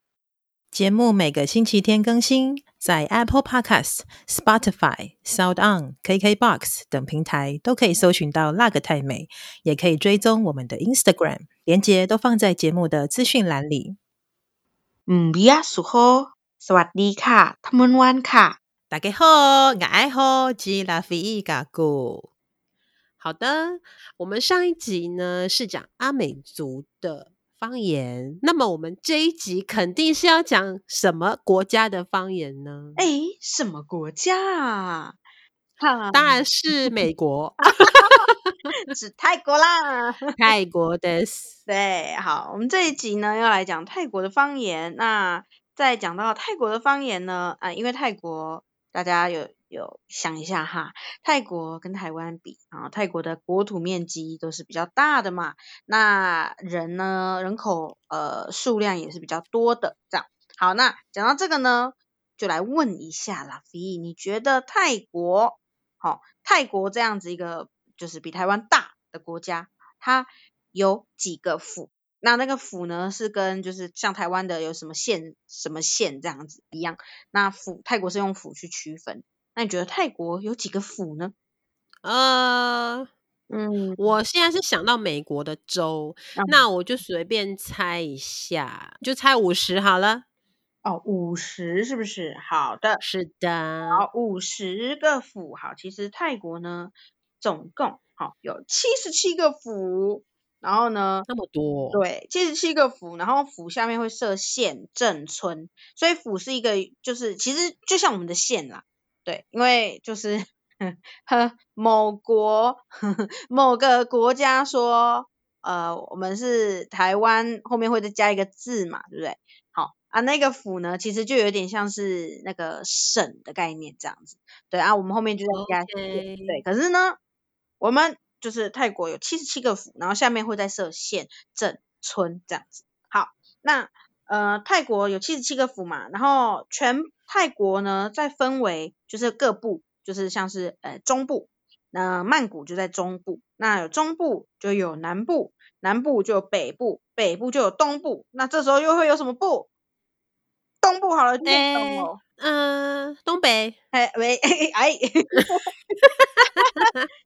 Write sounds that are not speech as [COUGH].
节目每个星期天更新，在 Apple Podcast、Spotify、Sound On、KKBox 等平台都可以搜寻到辣个泰美，也可以追踪我们的 Instagram，连接都放在节目的资讯栏里。嗯，比亚苏吼。 สวัสดีค่ะทมนวันค่ะ大家好，我爱好吉拉菲伊嘎古。好的，我们上一集呢是讲阿美族的方言，那么我们这一集肯定是要讲什么国家的方言呢？哎，什么国家啊？当然是美国，[LAUGHS] 是泰国啦，泰国的。对，好，我们这一集呢要来讲泰国的方言，那。在讲到泰国的方言呢，啊，因为泰国大家有有想一下哈，泰国跟台湾比啊，泰国的国土面积都是比较大的嘛，那人呢，人口呃数量也是比较多的，这样。好，那讲到这个呢，就来问一下啦，LaVi，你觉得泰国，好、泰国这样子一个就是比台湾大的国家，它有几个府？那那个府呢，是跟就是像台湾的有什么县什么县这样子一样。那府泰国是用府去区分。那你觉得泰国有几个府呢？呃，嗯，我现在是想到美国的州，嗯、那我就随便猜一下，就猜五十好了。哦，五十是不是？好的，是的。好，五十个府。好，其实泰国呢，总共好有七十七个府。然后呢，那么多，对，七十七个府，然后府下面会设县、镇、村，所以府是一个，就是其实就像我们的县啦，对，因为就是 [LAUGHS] 呵某国 [LAUGHS] 某个国家说，呃，我们是台湾，后面会再加一个字嘛，对不对？好啊，那个府呢，其实就有点像是那个省的概念这样子，对啊，我们后面就再加.对，可是呢，我们。就是泰国有七十七个府，然后下面会再设县、镇、村这样子。好，那呃泰国有七十七个府嘛，然后全泰国呢再分为就是各部，就是像是呃中部，那曼谷就在中部，那有中部就有南部，南部就有北部，北部就有东部，那这时候又会有什么部？东部好了，哎，嗯，东北，哎喂，[LAUGHS] 哎。